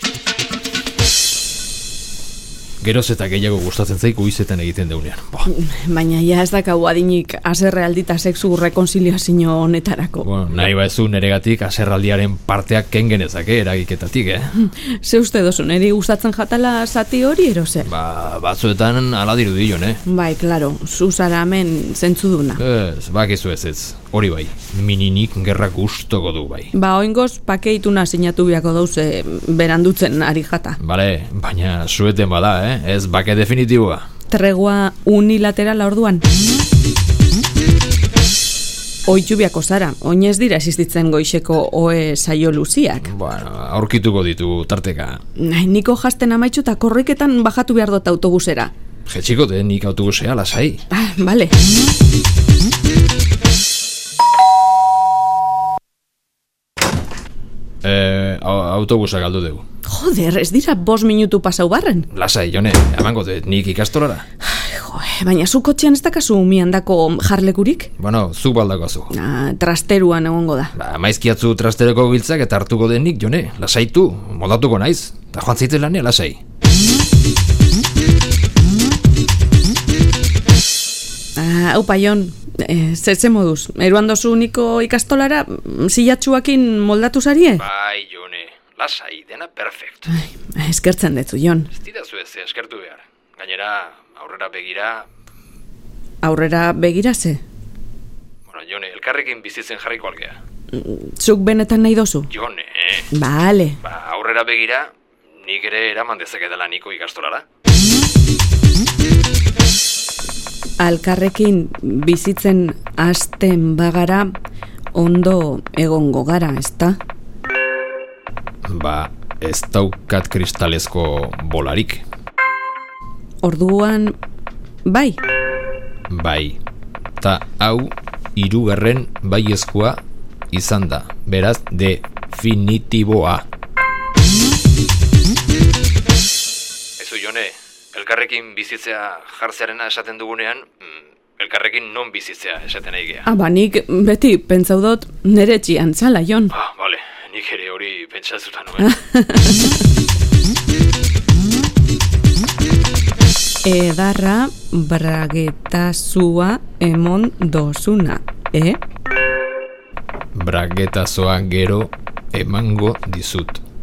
Geroz eta gehiago gustatzen zaik goizetan egiten deunean. Ba, Baina ja ez dakau adinik azerrealdi eta sexu rekonziliazio honetarako. bueno, nahi baezu neregatik aserraldiaren parteak kengenezake eragiketatik, eh? Ze uste dozu, niri gustatzen jatala zati hori erose? Ba, batzuetan ala dirudi eh? jone. Bai, klaro, zuzara hemen zentzuduna. Ez, bakizu ez ez. Hori bai, mininik gerra gustoko du bai. Ba, oingoz pakeituna sinatu biako dauze berandutzen ari jata. Bale, baina sueten bada, eh? Ez bake definitiboa. Tregua unilaterala orduan. Oitxu biako zara, oinez dira existitzen goizeko oe saio luziak. Bueno, aurkituko ditu tarteka. Nahi, niko jasten amaitxu eta korriketan bajatu behar dut autobusera. Jetxikote, eh, nik autobusea lasai. Ah, vale. E, autobusa galdu dugu. Joder, ez dira bost minutu pasau barren. Lasai, jone, emango dut, nik ikastolara. Jo, eh, baina zu kotxean ez dakazu miandako jarlekurik? Bueno, zu baldakoazu. Ah, trasteruan egongo da. Ba, maizkiatzu trastereko biltzak eta hartuko den nik, jone, lasaitu, modatuko naiz, eta joan zaitez lanea lasai. Ah, hau paion, eh, zertze moduz. Eruan dozu niko ikastolara, mm, silatxuakin moldatu zarie? Bai, jone, lasai, dena perfekt. Ah, Eskertzen detzu, Jon. Ez dira ez eskertu behar. Gainera, aurrera begira, Aurrera begira ze. bueno, jone, elkarrekin bizitzen jarriko algea. Zuk benetan nahi dozu? Jone, Bale. ba, aurrera begira, nik ere eraman dezaketela niko ikastolara. Alkarrekin bizitzen hasten bagara ondo egongo gara, ezta? Ba, ez daukat kristalezko bolarik. Orduan, bai, Bai, ta hau hirugarren baiezkoa izan da. Beraz, definitiboa. Ezu jone, elkarrekin bizitzea jartzearena esaten dugunean, mm, elkarrekin non bizitzea esaten nahi Ah. gea. abanik ba, beti pentsau dut nere txian zala, Jon. Ah, bale, nik ere hori pentsatuta nuen. Edarra bragetazua emon dozuna, eh? Bragetazoa gero emango dizut.